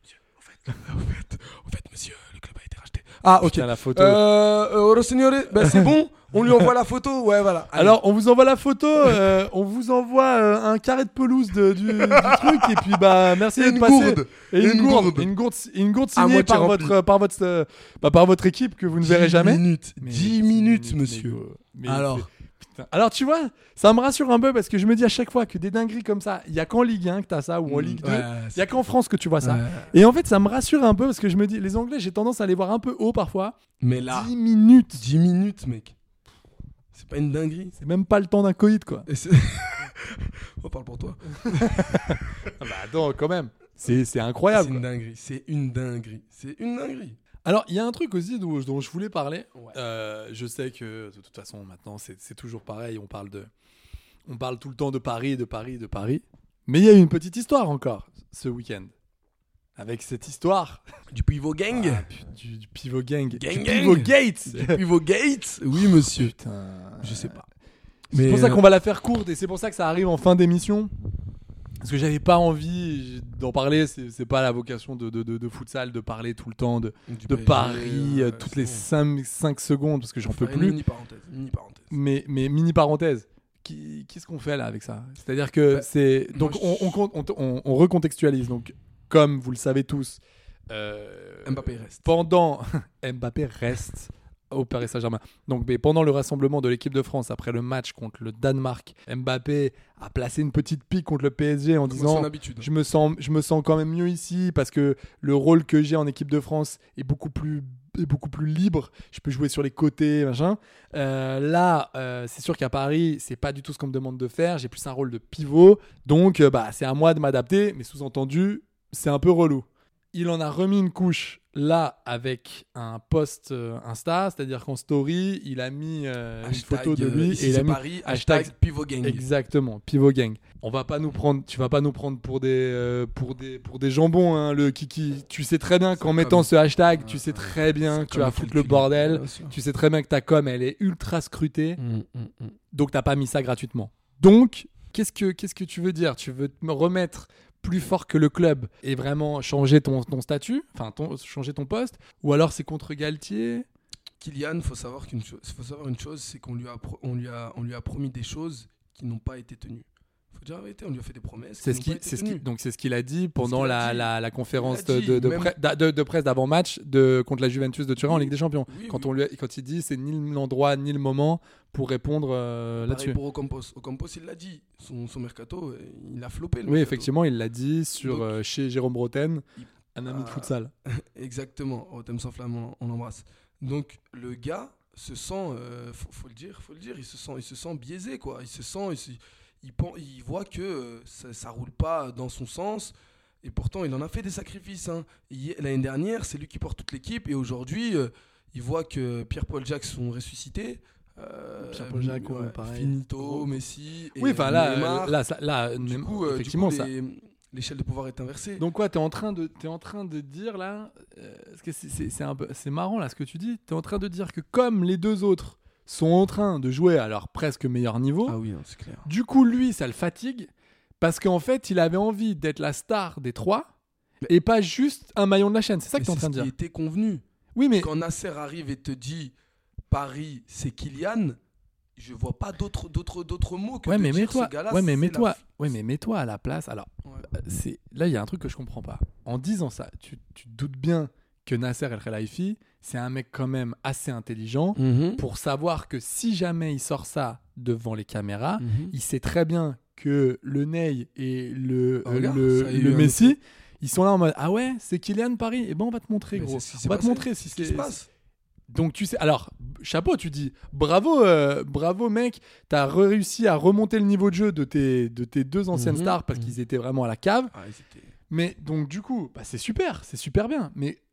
en, fait, en, fait, en fait, monsieur, le club a été racheté. Ah, ok. Putain, la photo. Euh, euh, Rossignol, ben, c'est bon, on lui envoie la photo. Ouais, voilà. Allez. Alors, on vous envoie la photo, euh, on vous envoie euh, un carré de pelouse de- du, du truc, et puis bah merci Et de une passer. gourde. Et une, Une gourde, gourde. Et une gourde, si- une gourde À signée moitié par remplie. votre, euh, par votre, euh, bah, par votre équipe que vous ne verrez jamais. 10 minutes, Mais- 10 minutes, monsieur. mais, euh, mais Alors, c'est- putain. Alors tu vois, ça me rassure un peu parce que je me dis à chaque fois que des dingueries comme ça, il y a qu'en Ligue 1 que t'as ça ou en Mm, Ligue 2, ouais, il y a qu'en France que tu vois ça. Ouais. Et en fait, ça me rassure un peu parce que je me dis, les Anglais, j'ai tendance à les voir un peu haut parfois. mais là, 10 minutes, 10 minutes, mec. C'est pas une dinguerie. c'est même pas le temps d'un coït quoi. Et c'est- on parle pour toi. bah Ah, attends, quand même. C'est c'est C'est incroyable. une dinguerie. C'est une dinguerie. C'est une dinguerie. Alors, il y a un truc aussi dont, dont je voulais parler. Euh, je sais que, de toute façon, maintenant, c'est c'est toujours pareil. On parle, de, on parle tout le temps de Paris, de Paris, de Paris. Mais il y a eu une petite histoire encore ce week-end. Avec cette histoire Du pivot gang Ah, pu- du, du Pivot Gang. Gang, du gang. Pivot Gate. Du pivot gate Oui, monsieur. Putain. Je sais pas. C'est Mais, pour ça euh, qu'on va la faire courte et c'est pour ça que ça arrive en fin d'émission. Parce que j'avais pas envie j'ai- d'en parler. C'est c'est pas la vocation de, de, de, de futsal de parler tout le temps de, euh, de Paris euh, toutes les 5, secondes parce que j'en peux plus. Mini parenthèse, mini parenthèse. Mais, mais mini parenthèse, qui- qu'est-ce qu'on fait là avec ça C'est-à-dire que Bah, c'est. Donc moi, on, je- on, compte- on t- on- on recontextualise. Donc, comme vous le savez tous, euh, Mbappé reste. pendant Mbappé reste au Paris Saint-Germain. Donc, mais pendant le rassemblement de l'équipe de France après le match contre le Danemark, Mbappé a placé une petite pique contre le PSG en Comme disant son habitude. hein. je me sens je me sens quand même mieux ici parce que le rôle que j'ai en équipe de France est beaucoup plus est beaucoup plus libre je peux jouer sur les côtés machin Euh, là euh, c'est sûr qu'à Paris c'est pas du tout ce qu'on me demande de faire j'ai plus un rôle de pivot donc euh, bah c'est à moi de m'adapter mais sous-entendu c'est un peu relou il en a remis une couche là avec un post euh, Insta, c'est-à-dire qu'en story, il a mis euh, une Hashtag, photo de euh, lui ici et il c'est a mis Paris, hashtag, pivot gang. Exactement, Pivot Gang. On va pas nous prendre, tu vas pas nous prendre pour des euh, pour des pour des jambons hein, le Kiki. Tu sais très bien qu'en comme- mettant ce hashtag, tu Ouais, sais ouais. très bien C'est que tu comme vas un foutre le calcul, bordel. bien sûr. Tu sais très bien que ta com elle est ultra scrutée, Mm, mm, mm. donc t'as pas mis ça gratuitement. Donc qu'est-ce que qu'est-ce que tu veux dire Tu veux te me remettre plus fort que le club et vraiment changer ton, ton statut, enfin ton, changer ton poste, ou alors c'est contre Galtier Kylian, faut savoir qu'une chose, faut savoir une chose, c'est qu'on lui a, pro- on lui a, on lui a promis des choses qui n'ont pas été tenues. Faut dire la vérité, on lui a fait des promesses. C'est ce n'ont qui, pas été c'est ce qui- tenues. donc c'est ce qu'il a dit pendant qu'il la, a dit. la, la conférence Il a dit, de, de même- presse- d'a- de- de presse d'avant match de contre la Juventus de Turin en Ligue des Champions. Oui, quand oui. on lui, a- quand il dit c'est ni l'endroit ni le moment pour répondre euh, Pareil là-dessus. pour Ocampos. Ocampos, il l'a dit. Son, son mercato, euh, il a flopé. Le Oui, mercato. effectivement, il l'a dit sur Donc- euh, chez Jérôme Broten, Il- un ami de Ah. futsal. Exactement. Au thème sans flamme, on, on l'embrasse. Donc le gars se sent, euh, faut, faut le dire, faut le dire, il se sent, il se sent biaisé quoi. Il se sent, il, se- il, pen- il voit que euh, ça, ça roule pas dans son sens. Et pourtant, il en a fait des sacrifices. hein. Hier- L'année dernière, c'est lui qui porte toute l'équipe. Et aujourd'hui, euh, il voit que Pierre-Paul Jacques sont ressuscités. Euh, Pierre-Paul Jacques, ouais, pareil. Finito, Messi. et Oui, enfin là, Neymar. euh, là, ça- là, Du Neymar- coup, euh, du effectivement coup, ça. les- L'échelle de pouvoir est inversée. Donc quoi, t'es en train de, t'es en train de dire là, euh, parce que c'est, c'est- c'est un peu, c'est marrant là ce que tu dis. T'es en train de dire que comme les deux autres sont en train de jouer à leur presque meilleur niveau. ah oui, hein, c'est clair. Du coup, lui, ça le fatigue parce qu'en fait, il avait envie d'être la star des trois et pas juste un maillon de la chaîne. C'est ça que Mais t'es en c'est train ce de dire. qui était convenu. Oui, mais Quand Nasser arrive et te dit Paris, c'est Kylian, je vois pas d'autres d'autres d'autres mots que ouais, de mais dire mets-toi, ce gars-là. ouais, mais c'est mets-toi, la f- ouais, mais mets-toi à la place. Alors, Ouais. euh, c'est là, il y a un truc que je comprends pas. En disant ça, tu, tu te doutes bien que Nasser El Khelaifi, c'est un mec quand même assez intelligent Mm. Mhm. pour savoir que si jamais il sort ça devant les caméras, Mhm. il sait très bien que le Ney et le, euh, Ah, regarde, le, ça a eu le un Messi, ils sont là en mode Ah ouais, c'est Kylian Paris, et ben on va te montrer, Mais gros. c'est ce qui on s'est va te passé, montrer si c'est ce qui se passe. Donc tu sais, alors, chapeau, tu dis Bravo, euh, bravo mec, t'as re- réussi à remonter le niveau de jeu de tes, de tes deux anciennes Mhm, stars parce mhm. qu'ils étaient vraiment à la cave. Ah, ils étaient- Mais donc du coup, bah, c'est super, c'est super bien. Mais